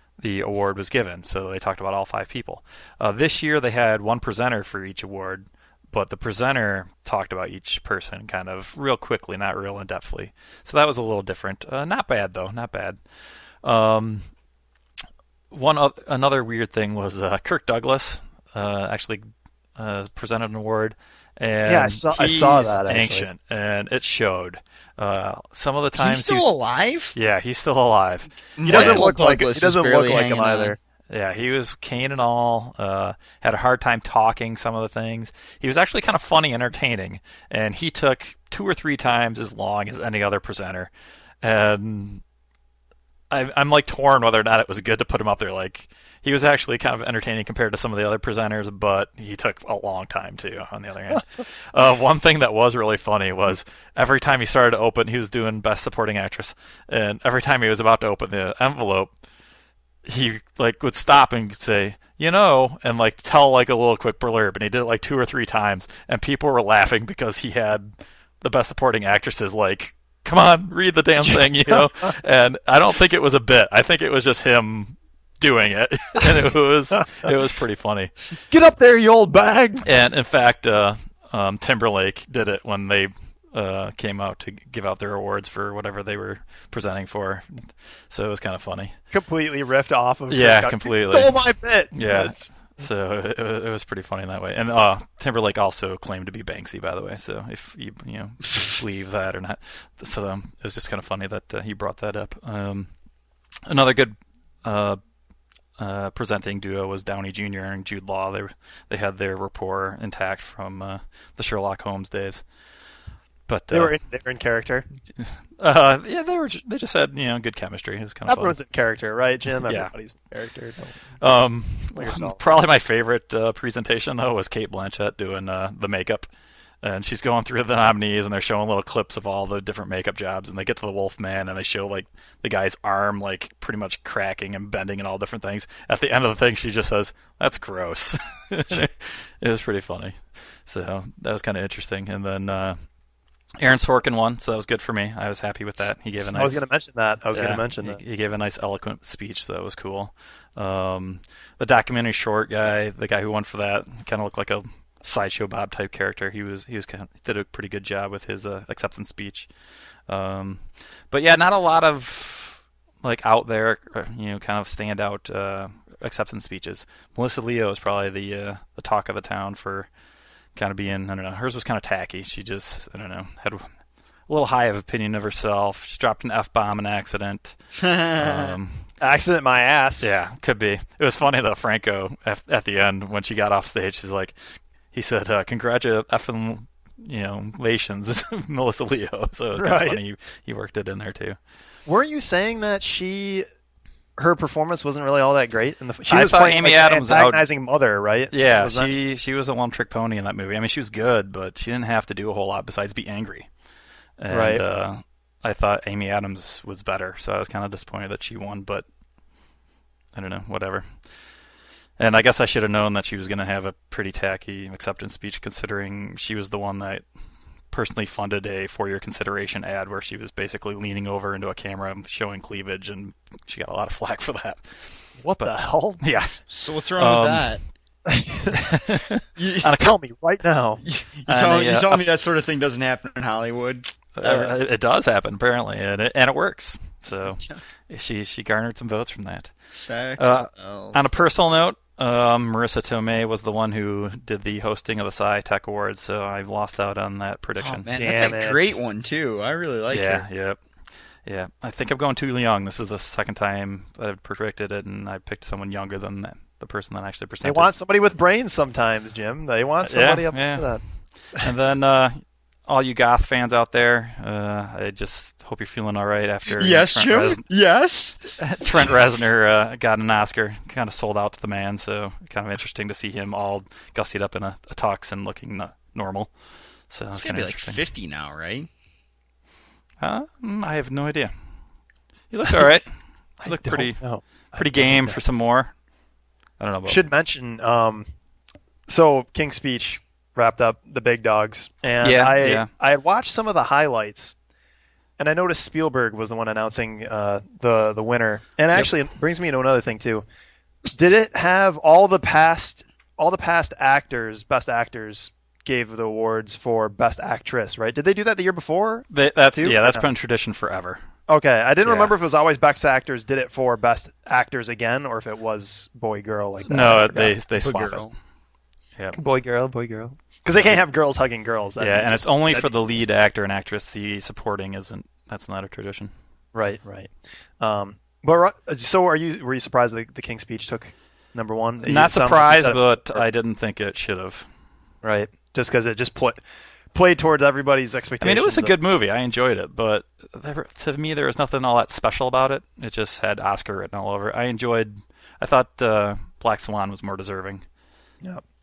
the award was given. So they talked about all five people. Uh, this year they had one presenter for each award, but the presenter talked about each person kind of real quickly, not real in depthly. So that was a little different. Uh, not bad though, not bad. Um, one oth- another weird thing was uh, Kirk Douglas uh, actually uh, presented an award, and Yeah, I saw- I saw he's that, actually. ancient, and it showed. Uh, some of the times He's still he was- alive. yeah, he's still alive. He doesn't Michael look like Douglas he is doesn't look barely like him hanging on. either. Yeah, he was cane and all. Uh, had a hard time talking some of the things. He was actually kind of funny, and entertaining, and he took two or three times as long as any other presenter. And I, I'm like torn whether or not it was good to put him up there. Like he was actually kind of entertaining compared to some of the other presenters, but he took a long time too. On the other hand, uh, one thing that was really funny was every time he started to open, he was doing Best Supporting Actress, and every time he was about to open the envelope he like would stop and say, you know, and like tell like a little quick blurb, and he did it like two or three times, and people were laughing because he had the best supporting actresses like, come on, read the damn thing, you know. and I don't think it was a bit. I think it was just him doing it, and it was it was pretty funny. Get up there, you old bag! And in fact, uh, um, Timberlake did it when they uh, came out to give out their awards for whatever they were presenting for, so it was kind of funny. Completely riffed off of. Yeah, Kirk Douglas. completely. Stole my bit. Yeah. It's- So it, it was pretty funny in that way. And uh, Timberlake also claimed to be Banksy, by the way. So if you you know believe that or not, so um, it was just kind of funny that uh, he brought that up. Um, another good uh, uh, presenting duo was Downey Jr. and Jude Law. They were- they had their rapport intact from uh, the Sherlock Holmes days. But They uh, were in, they were in character. uh, yeah, they were ju- they just had you know good chemistry. It was kind of fun. Everyone's in character, right, Jim? Yeah. Everybody's in character. Um, Like yourself. probably my favorite uh, presentation though was Kate Blanchett doing uh, the makeup, and she's going through the nominees and they're showing little clips of all the different makeup jobs, and they get to the Wolfman and they show like the guy's arm like pretty much cracking and bending and all different things. At the end of the thing, she just says, "That's gross." it was pretty funny, so that was kind of interesting. And then uh, Aaron Sorkin won, so that was good for me. I was happy with that. He gave a nice. I was going to mention that. I was going Yeah, to mention he, that. He gave a nice, eloquent speech, so that was cool. Um, the documentary short guy, the guy who won for that, kind of looked like a sideshow Bob type character. He was he was kind of, did a pretty good job with his uh, acceptance speech. Um, but yeah, not a lot of like out there, uh, you know, kind of standout uh, acceptance speeches. Melissa Leo is probably the uh, the talk of the town for kind of being I don't know. Hers was kind of tacky. She just I don't know had a little high of opinion of herself. She dropped an f bomb in accident. Um, Accident my ass. yeah, could be. It was funny though. Franco at, at the end when she got off stage, she's like, he said, uh, "Congratulations." You know, lations, Melissa Leo. So it was kind Right. of funny. He, he worked it in there too. Weren't you saying that she, her performance wasn't really all that great? In the she I was thought playing Amy like, Adams an out- antagonizing mother, right? Yeah, Was that- she she was a one trick pony in that movie. I mean, she was good, but she didn't have to do a whole lot besides be angry. And, Right. Uh, I thought Amy Adams was better, so I was kind of disappointed that she won. But I don't know, whatever. And I guess I should have known that she was going to have a pretty tacky acceptance speech, considering she was the one that personally funded a for your consideration ad where she was basically leaning over into a camera and showing cleavage, and she got a lot of flack for that. What but- the hell? Yeah. So what's wrong Um, with that? Uh, Tell me right now. You, you, on tell, a, you uh, telling me that sort of thing doesn't happen in Hollywood? Uh, it- it does happen apparently, and it, and it works. So she she garnered some votes from that. Sex. Uh, oh. On a personal note, um, Marissa Tomei was the one who did the hosting of the Sci Tech Awards, so I lost out on that Oh, prediction. man, that's Damn a it. great one too. I really like yeah, it. yep, yeah. I think I've gone too young. This is the second time that I've predicted it, and I picked someone younger than that, the person that actually They presented. want somebody with brains sometimes, Jim. They want Uh, Yeah, somebody up yeah. to that. and then uh, all you goth fans out there, uh, I just hope you're feeling all right after Yes, Trent Jim. Reznor- yes. Trent Reznor uh, got an Oscar, kind of sold out to the man, so kind of interesting to see him all gussied up in a, a tux and looking uh, normal. So It's it's gonna kind be of like interesting. fifty now, right? Huh? Mm, I have no idea. He looked all right, I Looked don't pretty- know. I pretty don't game know. for some more. I don't know about Should mention. Um, so King's Speech wrapped up the big dogs, and Yeah, I yeah. I had watched some of the highlights, and I noticed Spielberg was the one announcing uh, the the winner. And actually, it brings me to another thing too. Did it have all the past all the past actors, best actors? Gave the awards for best actress, right? Did they do that the year before? They, that's Two? yeah, that's Yeah. been tradition forever. Okay, I didn't Yeah. remember if it was always best actors did it for best actors again, or if it was boy girl like that. I no, uh, forgot. they they swap girl. it. Yeah. boy girl, boy girl, because they can't have girls hugging girls. That'd yeah, be and just- it's only that'd for be the just- lead actor and actress. The supporting isn't. That's not a tradition. Right, right. Um, but ri- so are you? Were you surprised that the King's Speech took number one? You not sound like you surprised, said it- but I didn't think it should have. right, just because it just pl- played towards everybody's I expectations. mean, it was a of- good movie. I enjoyed it, but there, to me, there was nothing all that special about it. It just had Oscar written all over. it. I enjoyed. I thought uh, Black Swan was more deserving, Yeah.